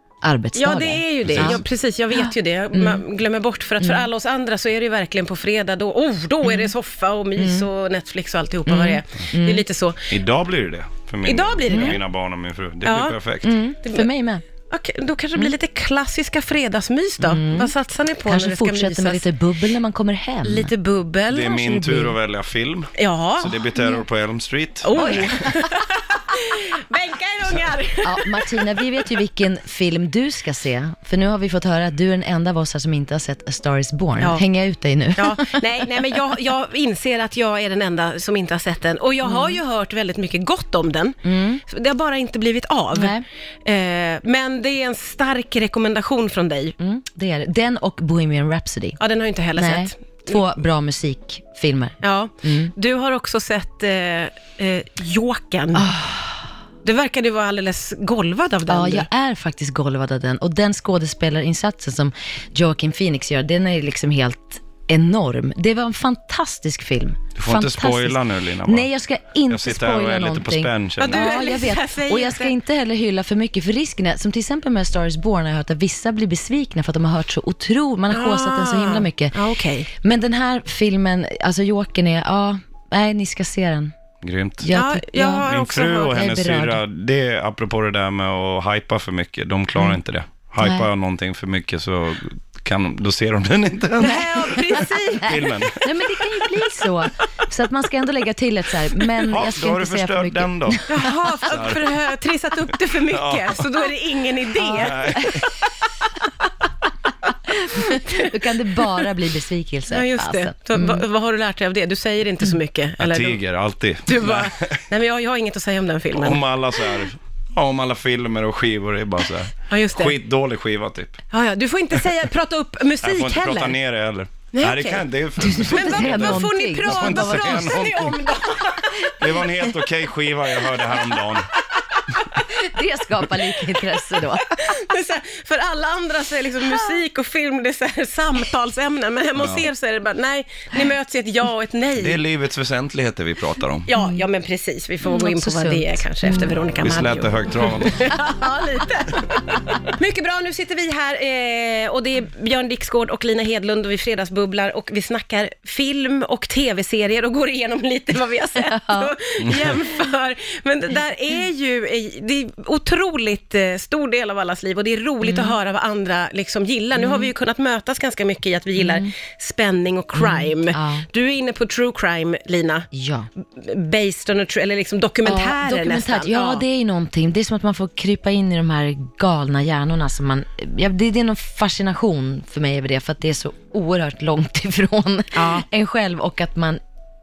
arbetsdagar. Ja, Mm. det är ju det. Ja, precis, jag vet ju det. Mm. Man glömmer bort, för att för alla oss andra så är det ju verkligen på fredag då, oh, då Mm. är det soffa och mys och Netflix och alltihopa vad det är. Det är lite så. Idag blir det det. För min, Idag blir det för det. mina barn och min fru. Det blir Ja. perfekt. För mig med. Okej, då kanske det blir lite klassiska fredagsmys då. Vad satsar ni på Mm. Kanske när det ska fortsätter med mysas? lite bubbel när man kommer hem. lite bubbel. Det är min tur att välja film. Ja. Så det blir Terror på Elm Street. Oj. Bänka er ungar! Ja, Martina, vi vet ju vilken film du ska se. För nu har vi fått höra att du är den enda av oss här som inte har sett A Star Is Born. Ja. Hänger jag ut dig nu? Ja, nej, nej, men jag, jag inser att jag är den enda som inte har sett den. Och jag har Mm. ju hört väldigt mycket gott om den. Så Det har bara inte blivit av. Nej. Eh, men det är en stark rekommendation från dig. Mm, det är det. Den och Bohemian Rhapsody. Ja, den har jag inte heller Nej, Mm. sett. två bra musikfilmer. Ja. Du har också sett eh, eh, Jokern. Ah. Du verkade ju vara alldeles golvad av den. Ja, du. jag är faktiskt golvad av den. Och den skådespelarinsatsen som Joaquin Phoenix gör, den är liksom helt enorm. Det var en fantastisk film. Du får inte Fantastisk. spoila nu, Lina, bara. Nej, jag ska inte Jag sitter här och spoila är lite på någonting. spänn. Ja, känner du jag. Ja, är jag liksom- vet. säg Och jag ska inte heller hylla för mycket, för risken är, som till exempel med A Star is Born har jag hört att vissa blir besvikna för att de har hört så otroligt, man har kåsat den så himla mycket. Ah. Ja, okej. Men den här filmen, alltså Jokern är, ja, nej, ni ska se den. Grymt. Jag Ja, tyck- jag har Min också fru hört- och jag är hennes berörd. syrra, det, apropå det där med att hypa för mycket, de klarar inte det. Mm. Nej. Hypar jag någonting för mycket så kan de, då ser de den inte ens, Nej, ja, precis. filmen. Nej men det kan ju bli så. Så att man ska ändå lägga till ett så här, men Ja, jag då ska har inte du säga för förstört mycket. den då. Jaha, för, för, för, trissat upp det för mycket, så då är det ingen idé. Då kan det bara bli besvikelse. Ja, just det. Fasen. Mm. Så, vad, vad har du lärt dig av det? Du säger inte så mycket. Jag Eller? tiger alltid. Du, du bara, nej men jag, jag har inget att säga om den filmen. Om alla så här, ja, om alla filmer och skivor, det är bara så här, Ja, just det. skitdålig skiva typ. Ja, ja, du får inte säga, prata upp Jag musik får inte prata heller. ner det heller. Nej, Nej, det, okej. kan, det, är för, Men inte säga vad, vad får ni någonting. prata, Man får vad inte säga pratar ni om då? det var en helt okej skiva jag hörde häromdagen. Det skapar lite intresse då. Det är så här, För alla andra så är liksom musik och film det är så här, samtalsämnen, men hemma hos er så är det bara, nej, ni möts i ett ja och ett Det är nej. livets väsentligheter vi pratar om. Ja, ja men precis, vi får gå Mm, in på också vad det är sunt. Mm. kanske efter Veronica Visst lät det Maggio. högtravande? Ja, lite. Mycket bra, nu sitter vi här eh, och det är Björn Dixgård och Lina Hedlund och vi fredagsbubblar och vi snackar film och tv-serier och går igenom lite vad vi har sett och jämför. Men det där är ju, eh, det är otroligt eh, stor del av allas liv och det är roligt att höra vad andra liksom gillar. Nu har vi ju kunnat mötas ganska mycket i att vi gillar spänning och crime. Ja. Du är inne på true crime, Lina. Ja. Based on a true, eller liksom dokumentärer nästan. Ja, Ja. det är ju någonting. Det är som att man får krypa in i de här galna hjärnorna. Som man, ja, det, det är någon fascination för mig över det, för att det är så oerhört långt ifrån en själv och att man,